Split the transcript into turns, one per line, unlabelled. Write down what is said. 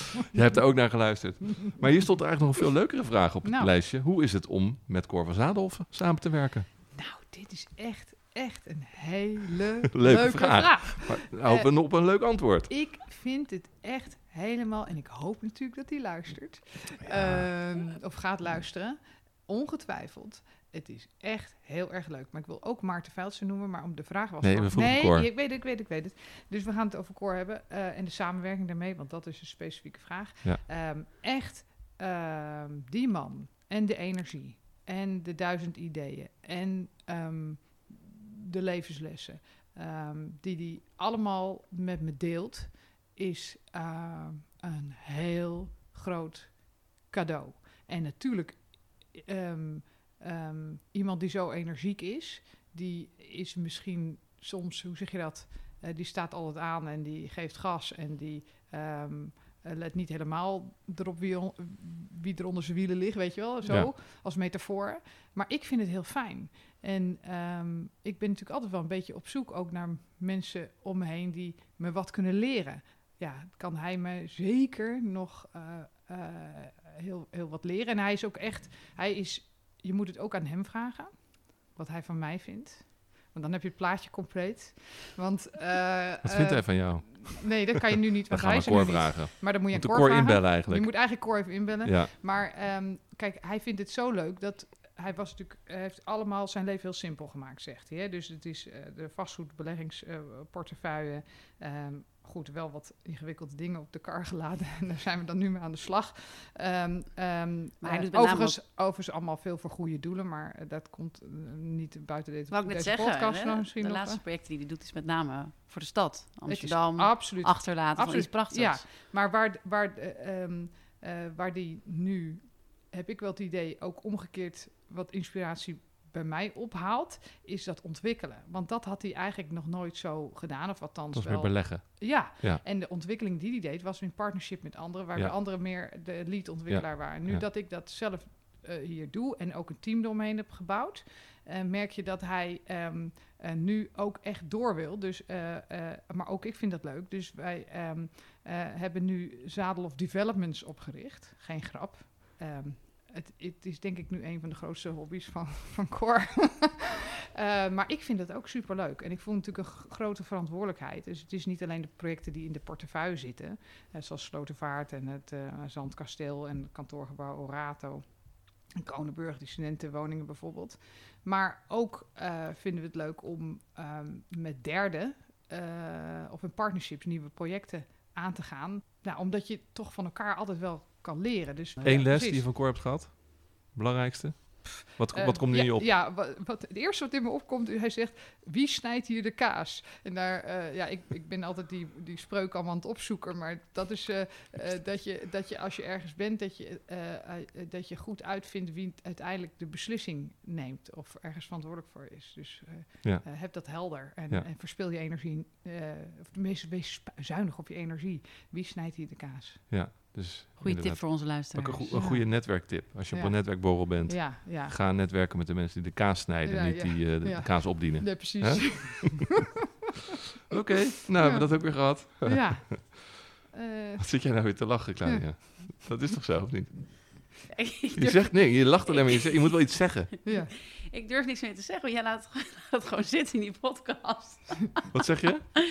Jij hebt er ook naar geluisterd. Maar hier stond er eigenlijk nog een veel leukere vraag op het
Nou.
lijstje. Hoe is het om met Cor van samen te werken?
Nou, dit is echt, echt een hele
Leuke vraag.
vraag.
Maar hopen we op een leuk antwoord.
Ik vind het echt helemaal, en ik hoop natuurlijk dat hij luistert, ehm, of gaat luisteren, ongetwijfeld. Het is echt heel erg leuk. Maar ik wil ook Maarten Veldsen noemen, maar om de vraag was...
Nee,
nee, ik weet het, ik weet het, ik weet het. Dus we gaan het over Cor hebben eh, en de samenwerking daarmee, want dat is een specifieke vraag.
Ja.
Ehm, echt ehm, die man en de energie en de duizend ideeën en ehm, de levenslessen die die allemaal met me deelt, is ehm, een heel groot cadeau. En natuurlijk, ehm, iemand die zo energiek is, die is misschien soms, hoe zeg je dat? Eh, die staat altijd aan en die geeft gas en die ehm, eh, let niet helemaal erop wie, on- wie er onder zijn wielen ligt, weet je wel, zo
Ja.
als metafoor. Maar ik vind het heel fijn. En ehm, ik ben natuurlijk altijd wel een beetje op zoek ook naar mensen om me heen die me wat kunnen leren. Ja, kan hij me zeker nog eh, heel, heel wat leren. En hij is ook echt, hij is, je moet het ook aan hem vragen, wat hij van mij vindt. Want dan heb je het plaatje compleet. Want, eh,
Wat vindt
eh,
hij van jou?
Nee, dat kan je nu niet, want hij is er
vragen.
Maar dan moet je
Moet
aan Cor
inbellen
Je
eigenlijk.
moet eigenlijk Cor even inbellen.
Ja,
Maar ehm, kijk, hij vindt het zo leuk dat hij was natuurlijk, heeft allemaal zijn leven heel simpel gemaakt, zegt hij. Hè? Dus het is eh, de vastgoedbeleggingsportefeuille. Ehm goed, wel wat ingewikkelde dingen op de kar geladen. En daar zijn we dan nu mee aan de slag. Ehm, ehm,
Maar hij
eh,
doet met name
overigens, overigens allemaal veel voor goede doelen, maar eh, dat komt niet buiten dit,
ik net zeggen,
podcast
hè,
nog misschien
de
nog.
laatste projecten die hij doet is met name voor de stad. Amsterdam,
absoluut
achterlaten van
absoluut,
iets prachtigs.
ja. Maar waar, waar, waar die nu, heb ik wel het idee, ook omgekeerd wat inspiratie bij mij ophaalt, is dat ontwikkelen. Want dat had hij eigenlijk nog nooit zo gedaan, of althans
is
wel.
weer beleggen.
Ja.
Ja.
en de ontwikkeling die hij deed was in partnership met anderen, waar
Ja.
de anderen meer de lead-ontwikkelaar waren. Nu dat ik dat zelf eh, hier doe en ook een team eromheen heb gebouwd, eh, merk je dat hij ehm, eh, nu ook echt door wil. Dus, maar ook ik vind dat leuk. Dus wij ehm, eh, hebben nu Zadel of Developments opgericht. Geen grap. Ehm, het, het is denk ik nu een van de grootste hobby's van, van Cor. Eh, maar ik vind het ook superleuk. En ik voel natuurlijk een grote verantwoordelijkheid. Dus het is niet alleen de projecten die in de portefeuille zitten. eh, zoals Slotervaart en het eh, Zandkasteel en het kantoorgebouw Orato. En Kronenburg, die studentenwoningen bijvoorbeeld. Maar ook vinden we het leuk om ehm, met derden of in partnerships nieuwe projecten aan te gaan. Nou, omdat je toch van elkaar altijd wel kan leren. Dus,
Eén
Ja,
les
precies.
die je van Cor hebt gehad? Belangrijkste? Wat,
Eh,
wat komt nu
ja,
in je op?
Ja, wat, wat, het eerste wat in me opkomt, hij zegt, wie snijdt hier de kaas? En daar, eh, ja, ik, ik ben altijd die, die spreuk allemaal aan het opzoeken, maar dat is eh, dat, je, dat je als je ergens bent, dat je, dat je goed uitvindt wie uiteindelijk de beslissing neemt of ergens verantwoordelijk voor is. Dus
Ja.
heb dat helder en,
Ja.
en verspil je energie, of tenminste, wees zuinig op je energie. Wie snijdt hier de kaas?
Ja, dus
Goeie tip voor onze
Ook
luisteraars.
een, goe- een goede netwerktip. Als je op een netwerkborrel bent, ga netwerken met de mensen die de kaas snijden, niet die eh, de, kaas opdienen.
Nee, precies.
Oké, nou hebben we dat ook weer gehad.
Ja. Eh,
Wat zit jij nou weer te lachen, Claudia?
Ja.
Dat is toch zo, of niet? Je zegt nee, je lacht alleen maar. Je, zegt- je moet wel iets zeggen.
ja.
Ik durf niks meer te zeggen, want jij laat, laat het gewoon zitten in die podcast.
Wat zeg je?